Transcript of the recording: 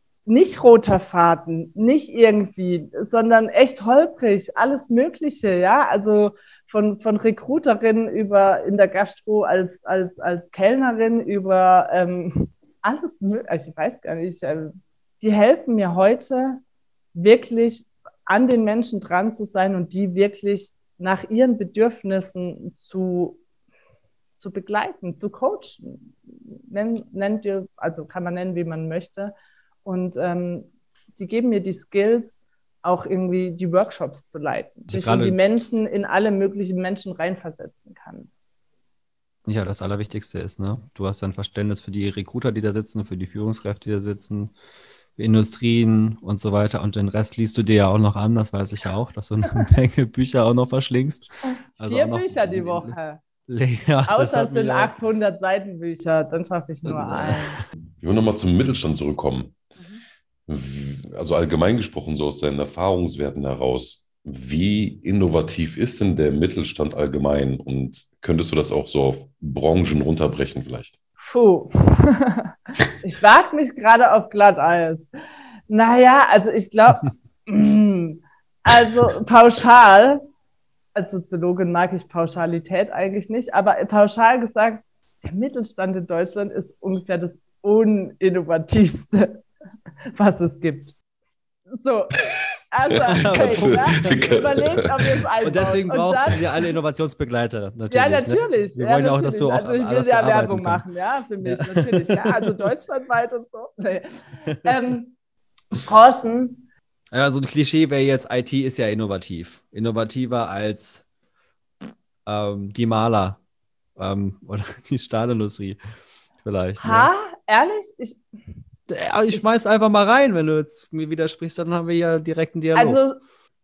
nicht roter Faden, nicht irgendwie, sondern echt holprig, alles Mögliche, ja. Also von, von Recruiterin über in der Gastro als, als, als Kellnerin über ähm, alles möglich, also ich weiß gar nicht, äh, die helfen mir heute wirklich an den Menschen dran zu sein und die wirklich nach ihren Bedürfnissen zu, zu begleiten, zu coachen. Nennt, nennt ihr, also kann man nennen, wie man möchte. Und ähm, die geben mir die Skills, auch irgendwie die Workshops zu leiten, also ich die Menschen in alle möglichen Menschen reinversetzen kann. Ja, das Allerwichtigste ist, ne? Du hast ein Verständnis für die Recruiter, die da sitzen, für die Führungskräfte, die da sitzen, Industrien und so weiter. Und den Rest liest du dir ja auch noch an, das weiß ich ja auch, dass du eine Menge Bücher auch noch verschlingst. Also Vier Bücher die Woche. Ja, Außer es sind 800 Seitenbücher, dann schaffe ich nur einen. Ich will nochmal zum Mittelstand zurückkommen. Mhm. Also allgemein gesprochen, so aus deinen Erfahrungswerten heraus, wie innovativ ist denn der Mittelstand allgemein? Und könntest du das auch so auf Branchen runterbrechen vielleicht? Puh, ich wage mich gerade auf Glatteis. Naja, also ich glaube, mm, also pauschal, als Soziologin mag ich Pauschalität eigentlich nicht, aber pauschal gesagt, der Mittelstand in Deutschland ist ungefähr das uninnovativste, was es gibt. So, also, okay, ja, überlegt, ob ihr es einbaut. Und deswegen brauchen dann, wir alle Innovationsbegleiter. Natürlich, ja, natürlich. Ne? Wir wollen ja, auch, dass du auch Also ich will ja Werbung machen, ja, für mich, ja. natürlich. Ja, also deutschlandweit und so. Nee. Ähm, Branchen. Ja, so ein Klischee wäre jetzt, IT ist ja innovativ. Innovativer als ähm, die Maler ähm, oder die Stahlindustrie vielleicht. Ne? Ha, ne? ehrlich? Ich, ich schmeiß einfach mal rein, wenn du jetzt mir widersprichst, dann haben wir ja direkt einen Dialog. Also,